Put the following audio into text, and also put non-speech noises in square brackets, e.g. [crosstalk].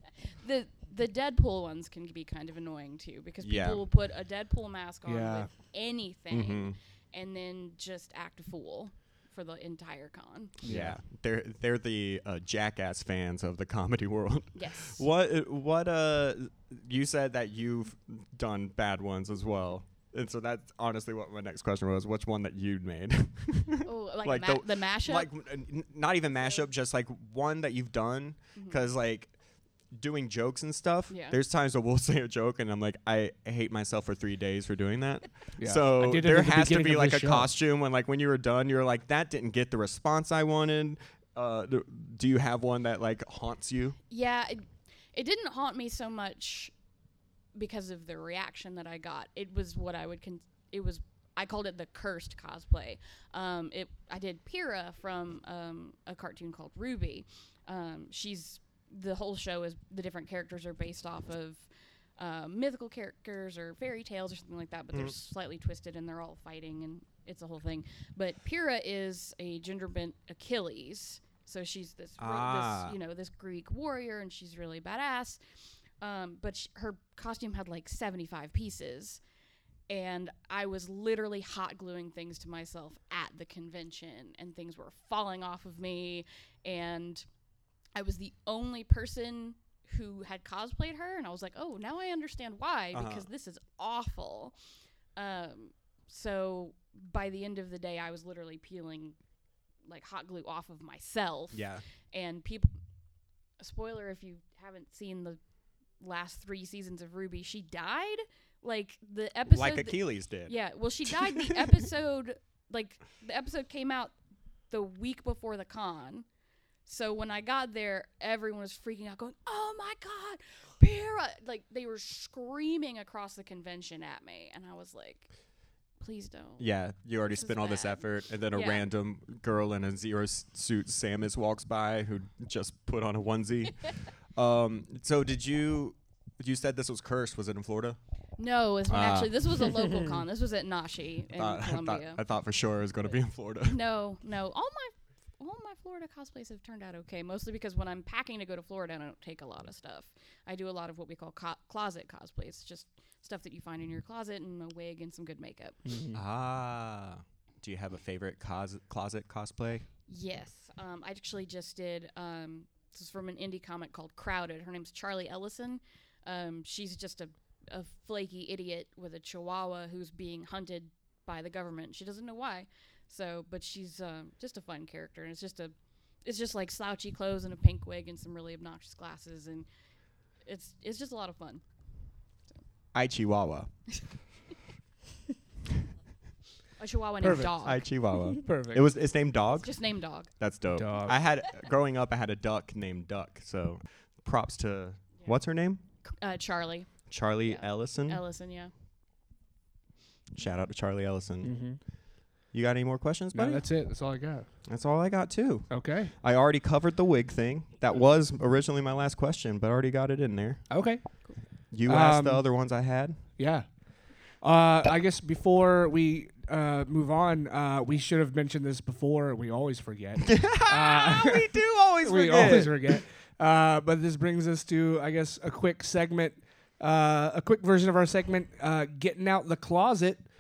The the Deadpool ones can be kind of annoying too because people Yeah. will put a Deadpool mask on Yeah. with anything and then just act a fool for the entire con. Yeah, they're they're the uh, jackass fans of the comedy world. [laughs] Yes. What what uh you said that you've done bad ones as well. And so that's honestly what my next question was. Which one that you'd made? [laughs] Oh, like, ma- the, mashup. Like n- n- not even mashup, just like one that you've done cuz like doing jokes and stuff. Mm-hmm. Yeah. There's times where we'll [laughs] say a joke and I'm like I hate myself for 3 days for doing that. [laughs] Yeah. I So did it there at the has to beginning be of like this a show. costume when like when you were done you're like that didn't get the response I wanted. Uh, th- do you have one that like haunts you? Yeah, it, it didn't haunt me so much because of the reaction that I got. It was what I would con- it was I called it the cursed cosplay. Um, it I did Pyrrha from um, a cartoon called Ruby. Um, she's the whole show is the different characters are based off of uh, mythical characters or fairy tales or something like that, but they're slightly twisted and they're all fighting and it's a whole thing. But Pyrrha is a gender bent Achilles, so she's this, re- Ah. this you know this Greek warrior and she's really badass. Um, but sh- her costume had like seventy five pieces, and I was literally hot gluing things to myself at the convention, and things were falling off of me, and I was the only person who had cosplayed her, and I was like, oh, now I understand why because this is awful. Um, so by the end of the day, I was literally peeling like hot glue off of myself. And people, spoiler if you haven't seen the last three seasons of Ruby, she died. Like the episode, Like that- Achilles did. yeah, well, she [laughs] died the episode, like, the episode came out the week before the con. So when I got there, everyone was freaking out, going, oh my God, Pyrrha. Like, they were screaming across the convention at me. And I was like, please don't. Yeah, you already is spent all this bad. effort, and then a Yeah. random girl in a zero s- suit Samus walks by who just put on a [laughs] onesie. um, so did you? You said this was cursed. Was it in Florida? No, this one Ah. actually, this was a [laughs] local con. This was at Nashi in Uh, I, thought, Columbia. I thought for sure it was going to be in Florida. [laughs] [laughs] No, no. All my all my Florida cosplays have turned out okay. Mostly because when I'm packing to go to Florida, I don't take a lot of stuff. I do a lot of what we call co- closet cosplays, just stuff that you find in your closet and a wig and some good makeup. ah, do you have a favorite cos- closet cosplay? Yes, um, I actually just did. Um, this is from an indie comic called Crowded. Her name's Charlie Ellison. Um, she's just a a flaky idiot with a chihuahua who's being hunted by the government. She doesn't know why. So, but she's um, just a fun character, and it's just a, it's just like slouchy clothes and a pink wig and some really obnoxious glasses, and it's it's just a lot of fun. I Chihuahua. A chihuahua named Perfect. Dog. I Chihuahua. [laughs] Perfect. it was. It's named It's Dog. just named Dog. That's dope. Dog. I had growing up. I had a duck named Duck. So, props to what's her name? Uh, Charlie Charlie Yeah. Ellison. Ellison. Yeah. Shout out to Charlie Ellison. Mhm. You got any more questions, No, buddy? that's it. That's all I got. That's all I got too. Okay. I already covered the wig thing. That was originally my last question, but I already got it in there. Okay. You asked the Um, other ones I had. Yeah. Uh, I guess before we uh, move on, uh, we should have mentioned this before. We always [laughs] forget. uh, we do [laughs] always we always forget. Uh, but this brings us to, I guess, a quick segment, uh, a quick version of our segment, uh, getting out the closet,